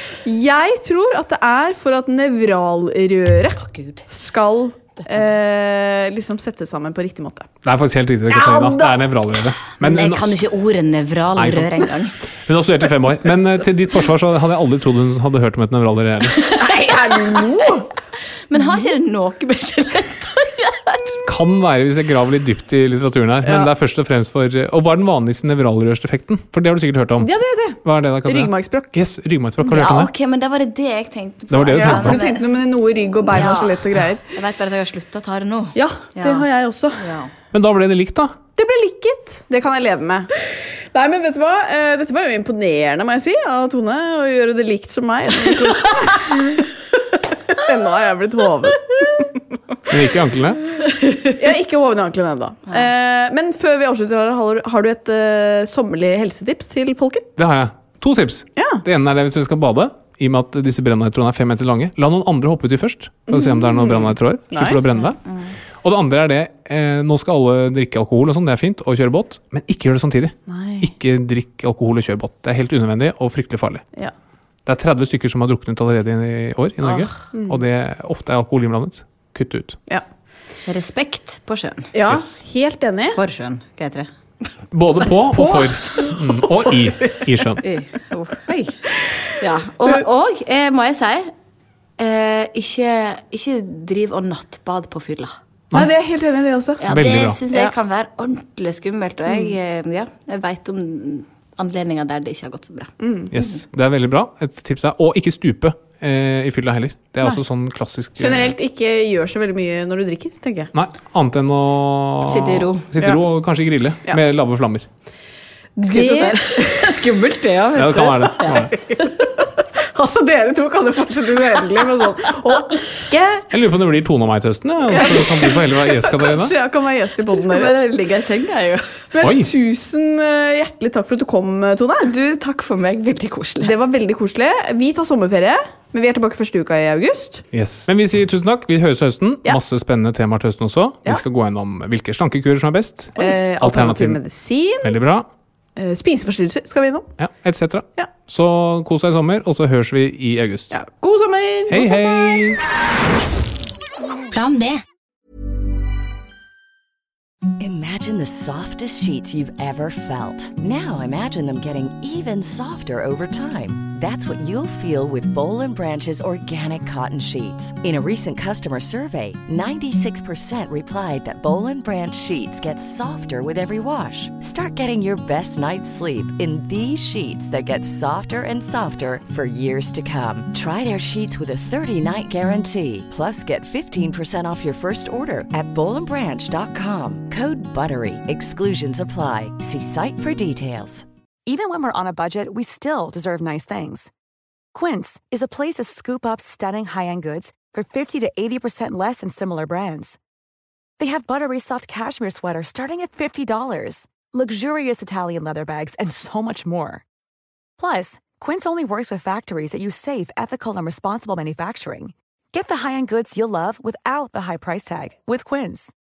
Jeg tror at det er for at nevralrøret Gud. skal eh, liksom settes sammen på riktig måte. Det er faktisk helt riktig, Katarina. Det er nevralrøret. Men Men jeg hun- kan jo ikke ordet Nei, sant. nevralrør engang. Hun har studert i fem år, men eh, til ditt forsvar så hadde jeg aldri trodd hun hadde hørt om et nevralrør. heller. Nei, hallo! Men har ikke det noe med skjelett? Kan være hvis jeg graver litt dypt i litteraturen her, men det er først og fremst for eh, Og hva er den vanligste nevralrørseffekten? For det har du sikkert hørt om. Ja, det vet jeg. Hva er det da, Katrine? Ryggmargsbrokk. Yes, ryggmargsbrokk. Har du Ja, hørt om det? ok, men da var det det jeg tenkte på. Det var det du Ja, tenkte for på. du tenkte noe med noe rygg og bein og Ja. skjelett og greier. Jeg vet bare at jeg har slutta å ta det nå. Ja, det Ja. har jeg også. Ja. Men da ble det likt, da. Det ble likket. Det kan jeg leve med. Nei, men vet du hva? Eh, Dette var jo imponerende, må jeg si, av Tone. Å gjøre det likt som meg. Ennå har jeg blitt hoven. Men ikke i anklene. Jeg er ikke hoven i ankelen ennå. Eh, Men før vi avslutter, Lara, har du- har du et eh, sommerlig helsetips til folket? Det har jeg. To tips. Ja. Det ene er det hvis dere skal bade. I og med at disse brennheitrådene er fem meter lange. La noen andre hoppe uti først. For å se om det er noen brennheittråder. Mm. Nice. Slipper du å Mm. brenne deg. Og det andre er det eh, Nå skal alle drikke alkohol, og sånn, det er fint, og kjøre båt, men ikke gjør det samtidig. Nei. Ikke drikk alkohol og kjør båt. Det er helt unødvendig og fryktelig farlig. Ja. Det er 30 stykker som har druknet allerede i år i Norge, og det ofte er alkohol innblandet. Kutt ut. Ja, Respekt på sjøen. ja Yes. helt enig. For sjøen, hva heter det? Både på, og for. Mm, og i. I sjøen. Oh, oi. Ja. Og, og eh, må jeg si eh, ikke, ikke driv og nattbad på fylla. Nei, det er jeg helt enig i det også. Ja, Veldig bra. det syns jeg Ja. kan være ordentlig skummelt. Og jeg, eh, ja, jeg veit om anledninger der det ikke har gått så bra. Yes, det er veldig bra. Et tips er å ikke stupe eh, i fylla heller. Det er også sånn klassisk eh, Generelt ikke gjør så veldig mye når du drikker, tenker jeg. Nei, annet enn å Sitte i ro. Sitte i ro og kanskje grille Ja. med lave flammer. Det- Skummelt, det, ja. Ja, det kan være det. Kan være det. Altså, dere to kan jo fortsette uendelig med sånn. Og ikke Jeg lurer på om det blir Tone og meg til høsten. Ja. Så kan du få heller være gjest, Katarina. Kanskje jeg kan være gjest i poden deres. ligge i senga, jo. Men Oi. tusen eh, hjertelig takk for at du kom, eh, Tone. Du, takk for meg. Veldig koselig. Det var veldig koselig. Vi tar sommerferie, men vi er tilbake første uka i august. Yes. Men vi sier tusen takk. Vi høres til høsten. Ja. Masse spennende temaer til høsten også. Ja. Vi skal gå gjennom hvilke slankekurer som er best. Eh, alternativ medisin, Veldig bra. eh, spiseforstyrrelser skal vi innom. Ja, etc. Ja. Så kos deg i sommer, og så høres vi i august. Ja. God sommer! Hei, God sommer! hei! Plan B. Imagine the softest sheets you've ever felt. Now imagine them getting even softer over time. That's what you'll feel with Bowl and Branch's organic cotton sheets. In a recent customer survey, 96% replied that Bowl and Branch sheets get softer with every wash. Start getting your best night's sleep in these sheets that get softer and softer for years to come. Try their sheets with a 30-night guarantee. Plus, get 15% off your first order at bowlandbranch.com. Code BUTTERY. Exclusions apply. See site for details. Even when we're on a budget, we still deserve nice things. Quince is a place to scoop up stunning high-end goods for 50 to 80% less than similar brands. They have buttery soft cashmere sweaters starting at $50, luxurious Italian leather bags, and so much more. Plus, Quince only works with factories that use safe, ethical, and responsible manufacturing. Get the high-end goods you'll love without the high price tag with Quince.